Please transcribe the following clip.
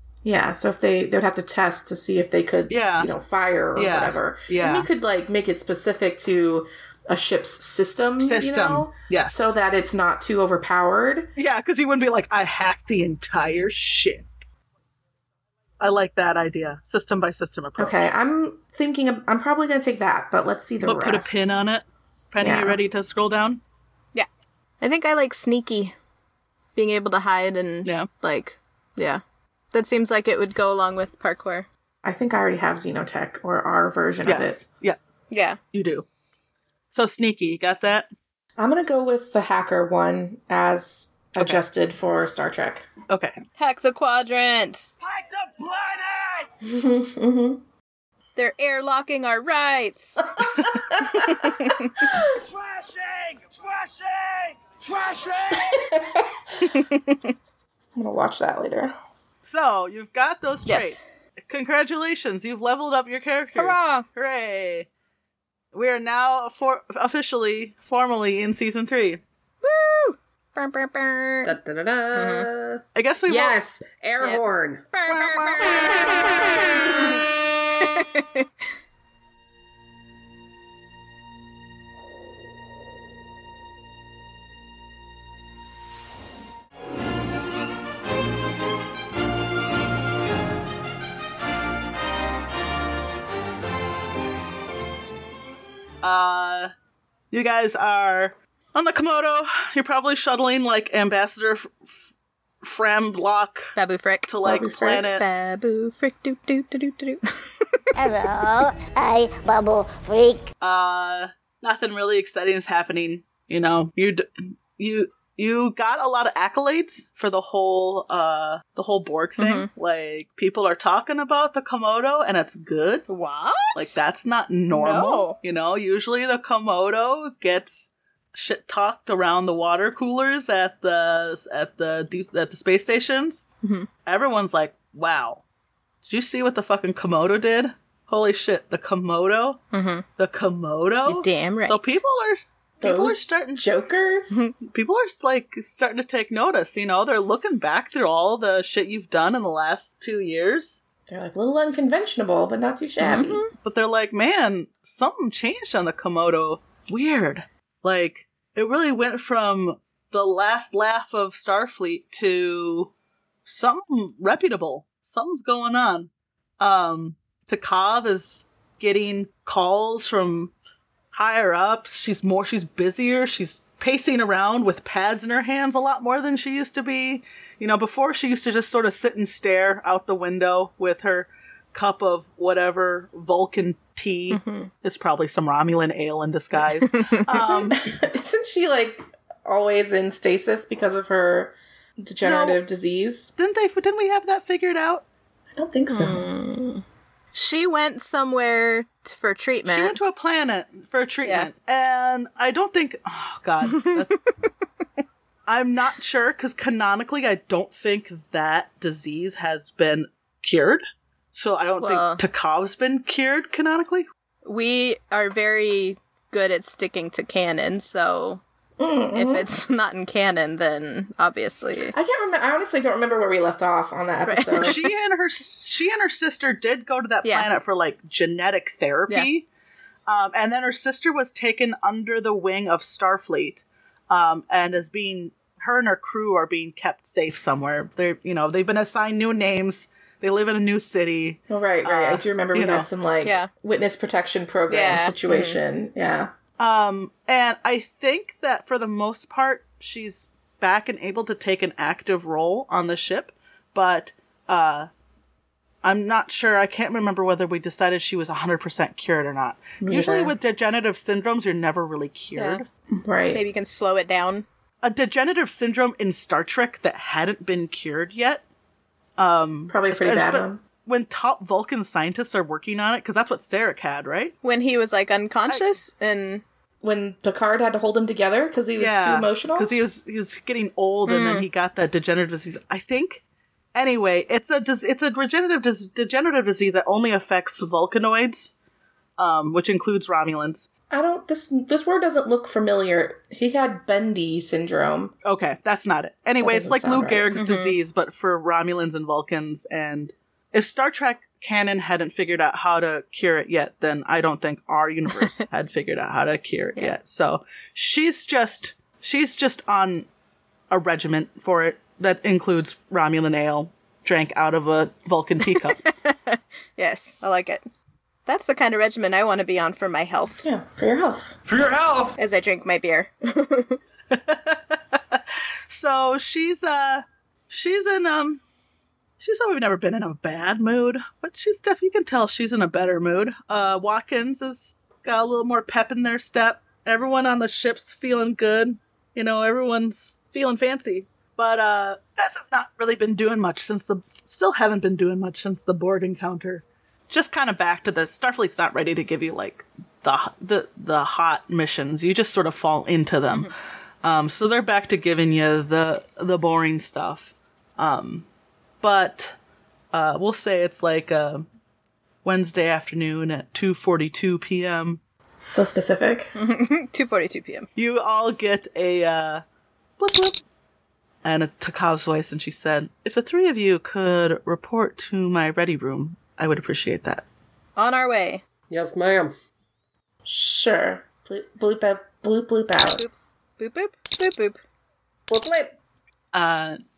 Yeah, so if they they'd have to test to see if they could Yeah. you know fire or Yeah. whatever. Yeah. And we could like make it specific to a ship's system, you System. know, Yes. so that it's not too overpowered. yeah, because you wouldn't be like, I hacked the entire ship. I like that idea. System by system approach. Okay, I'm thinking of, I'm probably going to take that, but let's see the But rest. put a pin on it. Penny, Yeah. you ready to scroll down? I think I like sneaky. Being able to hide and Yeah. like yeah. That seems like it would go along with parkour. I think I already have Xenotech or our version of it. Yes. Yeah, Yeah. you do. So sneaky, you got that? I'm going to go with the hacker one as adjusted for Star Trek. Okay. Hack the quadrant. mm-hmm. They're airlocking our rights. I'm going to watch that later. So you've got those Yes. traits. Congratulations, you've leveled up your character. Hurrah! Hooray! We are now for- officially, formally in season three. Woo! Burr, burr, burr. Da, da, da, da. I guess we won't. Yes, air Yep. horn. Burr, burr, burr. Uh, you guys are on the Komodo. You're probably shuttling like Ambassador F- F- Framblock Babu Frick. to like Probably Frank. planet. Babu Frick. Do do do do do. Hello, I Bubble Freak. uh nothing really exciting is happening you know you d- you you got a lot of accolades for the whole uh the whole borg thing Mhm. like people are talking about the komodo and it's good What? like that's not normal No. you know usually the komodo gets shit talked around the water coolers at the at the at the space stations Mhm. everyone's like wow did you see what the fucking komodo did holy shit the komodo Mm-hmm. the Komodo. You're damn right. Oh. So people are people are Those starting jokers? people are like starting to take notice. You know, they're looking back through all the shit you've done in the last two years, They're like a little unconventional, but not too shabby. but they're like, man, something changed on the Komodo. Weird. Like it really went from the last laugh of Starfleet to something reputable. Something's going on. Um, Takov is getting calls from higher ups. She's more, she's busier. She's pacing around with pads in her hands a lot more than she used to be. You know, before she used to just sort of sit and stare out the window with her cup of whatever Vulcan tea. It's probably some Romulan ale in disguise. um, Isn't she like always in stasis because of her degenerative disease? didn't they? Didn't we have that figured out? I don't think so. Mm. She went somewhere t- for treatment. She went to a planet for treatment, and I don't think. Oh God, that's- I'm not sure because canonically, I don't think that disease has been cured. So I don't Well- think Takov's been cured canonically. we are very good at sticking to canon, so Mm, Mm-hmm. mhm. if it's not in canon, then obviously. I can't remember. I honestly don't remember where we left off on that Right. episode. She and her s- she and her sister did go to that Yeah. planet for like genetic therapy. Um, and then her sister was taken under the wing of Starfleet, um, and is being her and her crew are being kept safe somewhere. They're you know they've been assigned new names. They live in a new city. Oh, right, right. I Uh, do remember we you know. had some like Yeah. witness protection program Yeah. situation. Mm-hmm. Yeah. Um, and I think that for the most part, she's back and able to take an active role on the ship, but uh, I'm not sure. I can't remember whether we decided she was 100% cured or not. Me Usually, either. with degenerative syndromes, you're never really cured. Yeah. Right. Maybe you can slow it down. A degenerative syndrome in Star Trek that hadn't been cured yet. Um, Probably a pretty it's- bad but one. When top Vulcan scientists are working on it, because that's what Sarek had, right? When he was like unconscious and When Picard had to hold him together because he was too emotional. because he was he was getting old and then he got that degenerative disease i think anyway it's a dis- it's a degenerative dis- degenerative disease that only affects vulcanoids um, which includes romulans I don't. This this word doesn't look familiar. He had Bendy syndrome. okay that's not it anyway it's doesn't like lou sound right. gehrig's disease but for romulans and vulcans and if star trek canon hadn't figured out how to cure it yet then i don't think our universe had figured out how to cure it yet so she's just she's just on a regiment for it that includes Romulan ale drank out of a Vulcan teacup. yes, I like it. That's the kind of regimen I want to be on for my health Yeah, for your health. For your health! as I drink my beer. so she's uh she's in um she's always never been in a bad mood, but she's def you can tell she's in a better mood. Uh Watkins has got a little more pep in their step. Everyone on the ship's feeling good. You know, everyone's feeling fancy. But uh that's not really been doing much since the still haven't been doing much since the Borg encounter. Just kind of back to this. Starfleet's not ready to give you like the the the hot missions. You just sort of fall into them. Um, so they're back to giving you the the boring stuff. Um, but uh, we'll say it's like uh, Wednesday afternoon at 2:42 p.m. So specific. 2:42 p.m. You all get a uh, blip blip, and it's Takav's voice, and she said, "If the three of you could report to my ready room, I would appreciate that." On our way. Yes, ma'am. Sure. Bloop bloop out. Bloop bloop out. Boop boop boop boop. Blip blip. Uh,